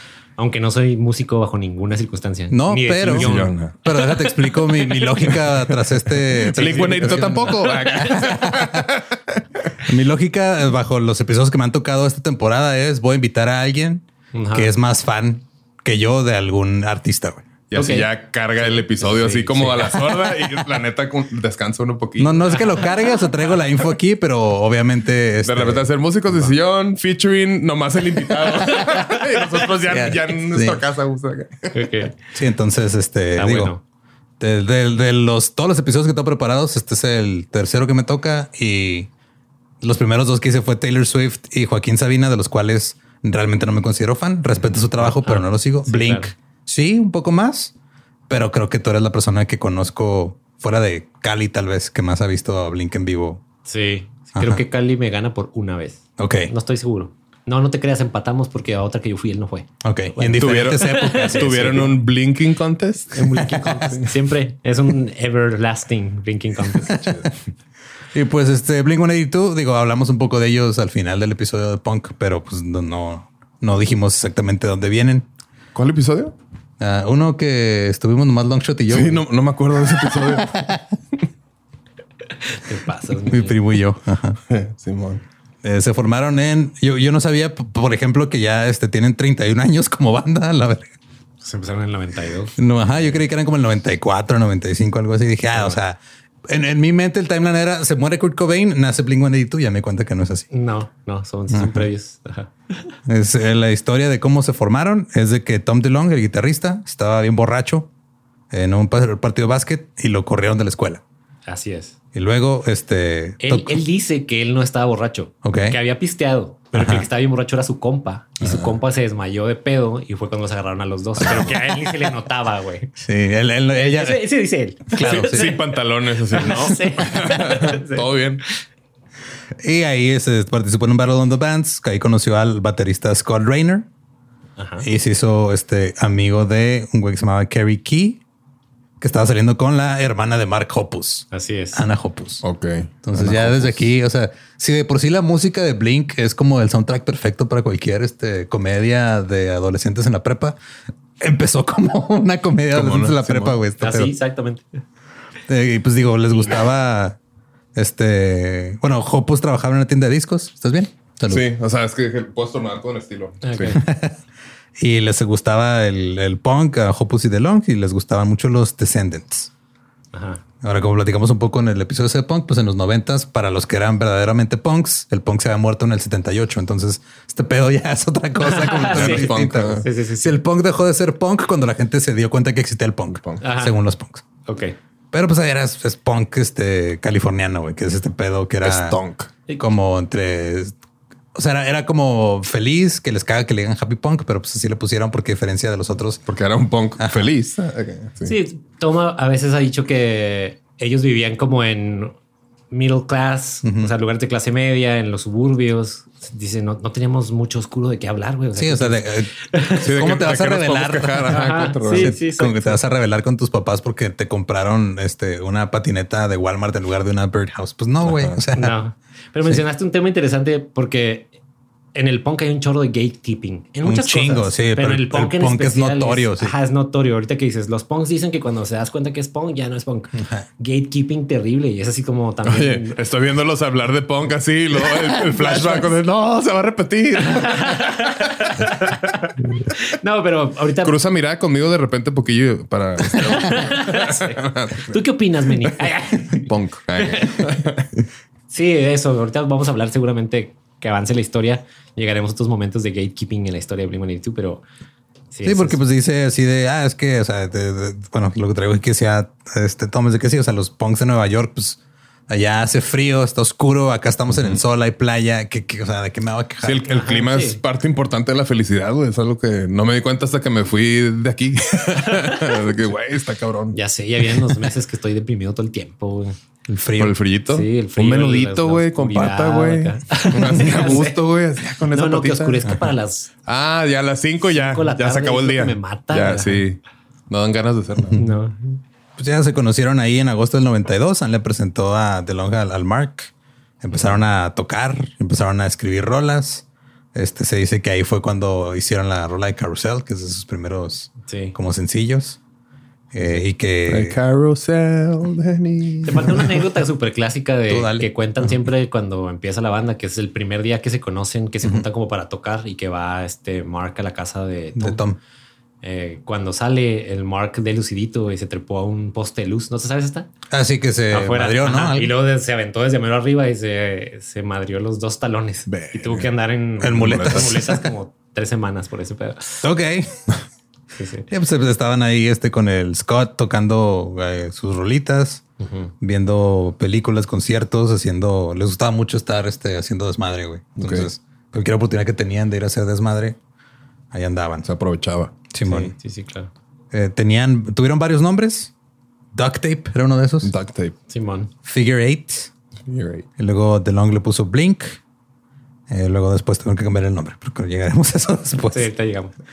Aunque no soy músico bajo ninguna circunstancia. No, Ni de pero, sillón. sillón, ajá. pero déjate explico mi, mi lógica tras este. tras Blink esta 182 invitación. tampoco. Mi lógica eh, bajo los episodios que me han tocado esta temporada es voy a invitar a alguien Ajá. que es más fan que yo de algún artista. güey. Y así Ok. ya carga el episodio Sí, así como sí. a la sorda y la neta con- descansa uno poquito. No, no es que lo cargue, o sea, traigo la info aquí, pero obviamente este, De repente hacer músicos de sillón, featuring nomás el invitado. y nosotros ya, Ya, ya sí. en nuestra casa. o sea, Ok. Sí, entonces, este, Ah, digo, bueno. de, de- de los todos los episodios que tengo preparados, este es el tercero que me toca y los primeros dos que hice fue Taylor Swift y Joaquín Sabina, de los cuales realmente no me considero fan. Respeto su trabajo, Ah, pero no lo sigo. sí, Blink, claro. sí, un poco más, pero creo que tú eres la persona que conozco fuera de Cali, tal vez, que más ha visto a Blink en vivo. Sí. Creo Ajá. que Cali me gana por una vez. Ok, No estoy seguro. No, no te creas, empatamos porque a otra que yo fui, él no fue. ok. Y en diferentes épocas. sí, tuvieron sí. un blinking contest. Un blinking contest. Siempre es un everlasting blinking contest. Y pues este Blink 182, digo, hablamos un poco de ellos al final del episodio de Punk, pero pues no, no, no dijimos exactamente dónde vienen. ¿Cuál episodio? Ah, uno que estuvimos nomás Longshot y yo, Sí, no, no me acuerdo de ese episodio. Te pasas, mi mi- primo y yo. Ajá. Simón. Eh, se formaron en. Yo, yo no sabía, p- por ejemplo, que ya este, tienen 31 años como banda. La verga. Se empezaron en el 92. No, ajá, yo creí que eran como el 94, 95, algo así. Dije, ah, o sea, en, en mi mente el timeline era se muere Kurt Cobain, nace Blink 182. Ya me di cuenta que no es así. No, no, son, son previos. Ajá. Es, eh, la historia de cómo se formaron es de que Tom DeLonge, el guitarrista, estaba bien borracho en un pas- partido de básquet y lo corrieron de la escuela. Así es. Y luego, este... Él, tocó- él dice que él no estaba borracho, Ok. que había pisteado, pero que el que estaba bien borracho era su compa y Ah. su compa se desmayó de pedo y fue cuando los agarraron a los dos, pero que a él ni se le notaba, güey. Sí, él, él- ella... Ese, ese dice él. Claro, sí. Sin pantalones, así, ¿no? Sí. Todo bien. Y ahí se participó en un Battle on the Bands, que ahí conoció al baterista Scott Rayner Ajá. y se hizo este amigo de un güey que se llamaba Kerry Key. que estaba saliendo con la hermana de Mark Hoppus, Así es. Ana Hoppus. Ok. Entonces ya pues, desde aquí, o sea, si de por sí la música de Blink es como el soundtrack perfecto para cualquier este, comedia de adolescentes en la prepa, empezó como una comedia de Como adolescentes en una, la prepa, Simón. güey. este Así, pedo. exactamente. Eh, y pues digo, les gustaba este. Bueno, Hopus trabajaba en una tienda de discos. ¿Estás bien? Salud. Sí, o sea, es que puedes tomar todo el estilo. Sí. Ok. Y les gustaba el, el punk a Hopus y DeLong y les gustaban mucho los Descendants. Ajá. Ahora, como platicamos un poco en el episodio ese de punk, pues en los noventas, para los que eran verdaderamente punks, el punk se había muerto en el 78. Entonces, este pedo ya es otra cosa completamente Sí. distinta. güey. Punk, Sí, sí, sí, sí. Si el punk dejó de ser punk cuando la gente se dio cuenta que existía el punk, Punk. Ajá. según los punks. Ok. Pero pues ahí era es, es punk este californiano, güey, que es este pedo que era Stonk. como entre. O sea, era, era como feliz que les caga que le digan happy punk, pero pues así le pusieron porque a diferencia de los otros. Porque era un punk feliz. Ah, ok, sí. Sí, Toma a veces ha dicho que ellos vivían como en middle class, o sea, lugares de clase media, en los suburbios. Dice, no, no teníamos mucho oscuro de qué hablar, güey. O sea, Sí, o sea, de- eh, Sí, de ¿cómo que- te de vas a que nos podemos revelar? quejar, ajá, Ajá, contra- sí. como que exacto. te vas a revelar con tus papás porque te compraron este una patineta de Walmart en lugar de una birdhouse. Pues no, güey. O sea, No. Pero mencionaste un tema interesante porque en el punk hay un chorro de gatekeeping. En Un muchas chingo, cosas. sí, pero Pero en el el punk, en punk es especial notorio, sí. Ajá, es notorio. Ahorita que dices, los punks dicen que cuando se das cuenta que es punk, ya no es punk. Gatekeeping terrible. Y es así como también. Oye, estoy viéndolos hablar de punk así y luego el, el flashback de no, se va a repetir. No, pero ahorita. Cruza mirada conmigo de repente poquillo para este, ¿Tú qué opinas, Meni? Ay, ay. punk. Sí, eso. Ahorita vamos a hablar seguramente que avance la historia. Llegaremos a otros momentos de gatekeeping en la historia de Blink-182, pero... Sí, eso porque es- pues dice así de, ah, es que, o sea, de- de- bueno, lo que traigo es que sea, este, tomes de que sí, o sea, los punks de Nueva York, pues allá hace frío, está oscuro, acá estamos en el sol, hay playa, que, que, o sea, de qué me va a quejar. Sí, el, el Ajá, clima sí. es parte importante de la felicidad, güey. Es algo que no me di cuenta hasta que me fui de aquí. de que, güey, está pues cabrón. Ya sé, ya vienen los meses que estoy deprimido todo el tiempo. güey. El frío. Por el frillito. Sí, el frío, Un la- la menudito, güey, con oscuridad pata, güey. acá. Así Ya a sé. gusto, güey. así con esa No, no, que patita. oscurezca para las... Ah, ya a las 5 ya. Cinco de la Ya se tarde, acabó el eso día. que me mata. Ya, sí. No dan ganas de hacer nada. No. Pues ya se conocieron ahí en agosto del 92. Anne le presentó a DeLonge al, al Mark. Empezaron a tocar, empezaron a escribir rolas. Este se dice que ahí fue cuando hicieron la rola de Carousel, que es de sus primeros Sí. como sencillos. Eh, y El que carousel, Danny. Te falta una anécdota súper clásica Tú de dale. que cuentan siempre cuando empieza la banda, que es el primer día que se conocen, que se juntan como para tocar y que va este Mark a la casa de Tom. de Tom. Eh, cuando sale el Mark de lucidito y se trepó a un poste de luz, ¿no se sabes esta? Así Ah, que se afuera. Eh, madrió, ¿no? Ajá. Algo. Y luego de- se aventó desde mero arriba y se, se madrió los dos talones. Ve. Y tuvo que andar en, En muletas. en muletas como tres semanas por ese pedo. Ok. Sí, sí. Ya, pues, estaban ahí este con el Scott tocando eh, sus rolitas, Ujú. viendo películas, conciertos, haciendo. Les gustaba mucho estar este, haciendo desmadre, güey. Entonces, cualquier oportunidad que tenían de ir a hacer desmadre, ahí andaban. Se aprovechaba. Simón. Sí, sí, sí, claro. Eh, tenían, tuvieron varios nombres. Duct tape era uno de esos. Duct tape. Simón. Figure eight. You're right. Y luego DeLong le puso Blink. Eh, luego después tuvieron que cambiar el nombre, pero llegaremos a eso después. Sí, ahorita llegamos.